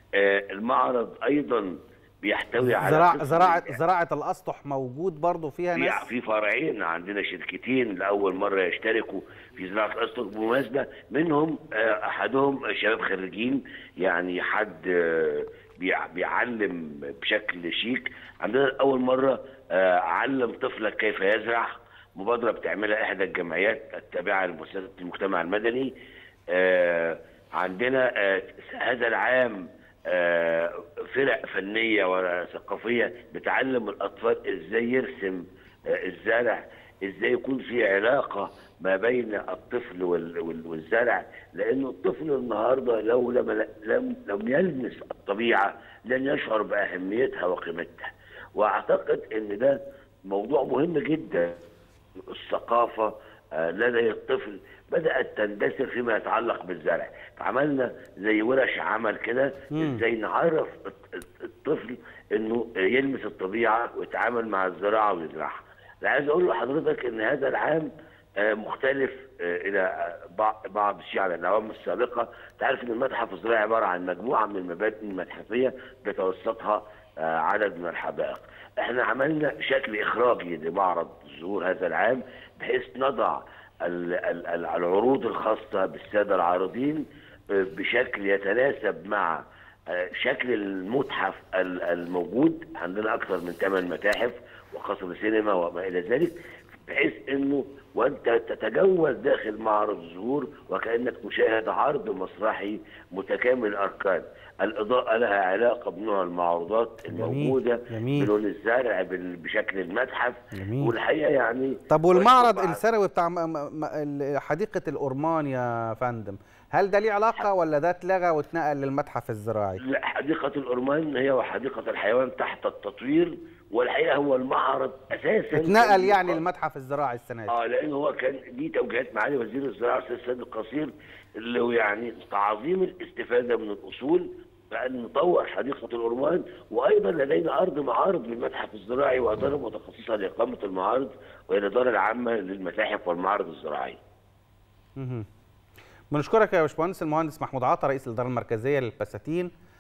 المعرض أيضا بيحتوي على زراعة زراعة زراعة الأسطح موجود برضه فيها ناس؟ في فرعين عندنا شركتين لأول مرة يشتركوا في زراعة الأسطح بمناسبة منهم أحدهم شباب خريجين يعني حد بيعلم بشكل شيك. عندنا أول مرة علم طفلك كيف يزرع مبادرة بتعملها إحدى الجمعيات التابعة لمؤسسة المجتمع المدني. عندنا هذا العام فرق فنية وثقافية بتعلم الأطفال إزاي يرسم الزرع إزاي يكون في علاقة ما بين الطفل والزرع لأنه الطفل النهارده لو لم لم لم يلمس الطبيعة لن يشعر بأهميتها وقيمتها. وأعتقد إن ده موضوع مهم جدا الثقافة لدى الطفل بدأت تندثر فيما يتعلق بالزرع. فعملنا زي ورش عمل كده إزاي نعرف الطفل انه يلمس الطبيعة ويتعامل مع الزراعة ويزرعها. عايز أقول لحضرتك إن هذا العام مختلف إلى بعض الشيء عن الاعوام السابقة. تعرف إن المتحف الزراعي عبارة عن مجموعة من المباني المتحفية بيتوسطها عدد من الحدائق إحنا عملنا شكل إخراجي لمعرض الزهور هذا العام بحيث نضع العروض الخاصة بالسادة العارضين بشكل يتناسب مع شكل المتحف الموجود عندنا أكثر من ثمان متاحف وقصر سينما وما إلى ذلك بحيث أنه وأنت تتجول داخل معرض الزهور وكأنك مشاهد عرض مسرحي متكامل الأركان. الإضاءة لها علاقة بنوع المعروضات الموجودة جميل. بلون الزرع بشكل المتحف جميل. والحقيقة يعني طب والمعرض السنوي بتاع حديقة الأورمان يا فندم هل ده ليه علاقة ولا ده اتلغى واتنقل للمتحف الزراعي؟ لا حديقة الأورمان هي وحديقة الحيوان تحت التطوير والحقيقة هو المعرض أساسا اتنقل يعني المتحف الزراعي السنة دي آه لأن هو كان دي توجيهات معالي وزير الزراعة الاستاذ سيد القصير اللي هو يعني تعظيم الاستفادة من الأصول بان نطور حديقه الأورمان وأيضا لدينا ارض معارض للمتحف الزراعي واداره متخصصه لاقامه المعارض وهي الاداره العامة للمتاحف والمعارض الزراعية. بنشكرك يا باشمهندس المهندس محمود عطا رئيس الإدارة المركزية للبساتين